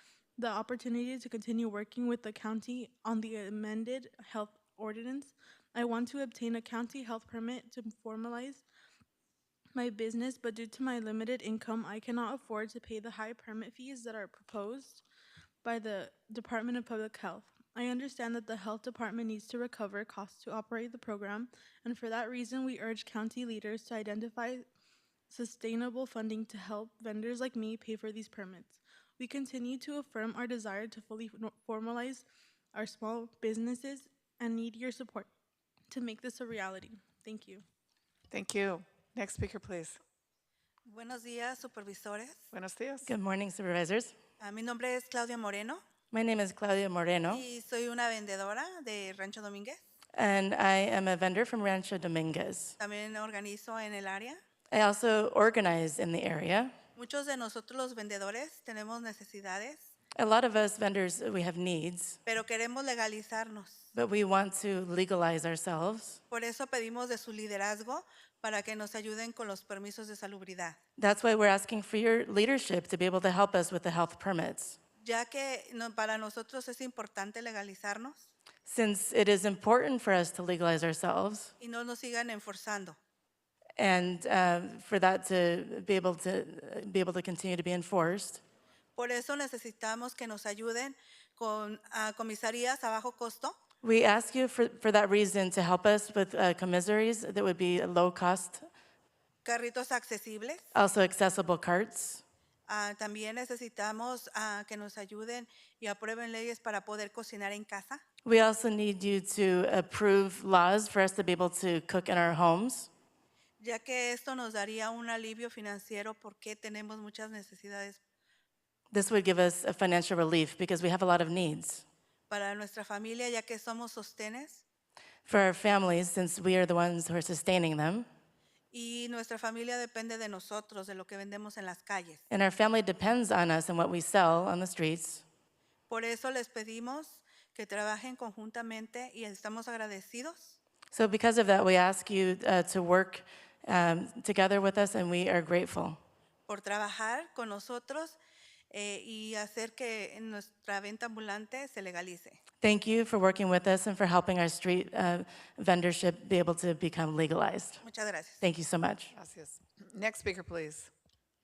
the opportunity to continue working with the county on the amended health ordinance. I want to obtain a county health permit to formalize my business, but due to my limited income, I cannot afford to pay the high permit fees that are proposed by the Department of Public Health. I understand that the health department needs to recover costs to operate the program, and for that reason, we urge county leaders to identify sustainable funding to help vendors like me pay for these permits. We continue to affirm our desire to fully no- formalize our small businesses and need your support to make this a reality. Thank you. Thank you. Next speaker, please. Buenos días, supervisores. Buenos dias. Good morning, supervisors. Ah, mi nombre es Claudia Moreno My name is Claudia Moreno, y soy una vendedora de Rancho Domínguez. and I am a vendor from Rancho Dominguez. También organizo en el área. I also organize in the area. Muchos de nosotros los vendedores tenemos necesidades, A lot of us vendors, we have needs, pero queremos legalizarnos. but we want to legalize ourselves. Por eso pedimos de su liderazgo para que nos ayuden con los permisos de salubridad, That's why we're asking for your leadership to be able to help us with the health permits. ya que no- para nosotros es importante legalizarnos Since it is important for us to legalize ourselves, y no nos sigan enforzando. and uh, for that to be able to be able to continue to be enforced. Por eso necesitamos que nos ayuden con ah, comisarías a bajo costo We ask you for, for that reason to help us with uh, commissaries that would be a low cost, carritos accesibles. also accessible carts. Ah, también necesitamos ah, que nos ayuden y aprueben leyes para poder cocinar en casa. We also need you to approve laws for us to be able to cook in our homes, ya que esto nos daría un alivio financiero porque tenemos muchas necesidades this would give us a financial relief because we have a lot of needs para nuestra familia, ya que somos sostenes for our families since we are the ones who are sustaining them. y nuestra familia depende de nosotros, de lo que vendemos en las calles. And our family depends on us and what we sell on the streets. Por eso les pedimos que trabajen conjuntamente y estamos agradecidos So, because of that, we ask you uh, to work um, together with us, and we are grateful por trabajar con nosotros eh, y hacer que nuestra venta ambulante se legalice. Thank you for working with us and for helping our street uh, vendorship be able to become legalized. Muchas gracias. Thank you so much. Gracias. Next speaker, please.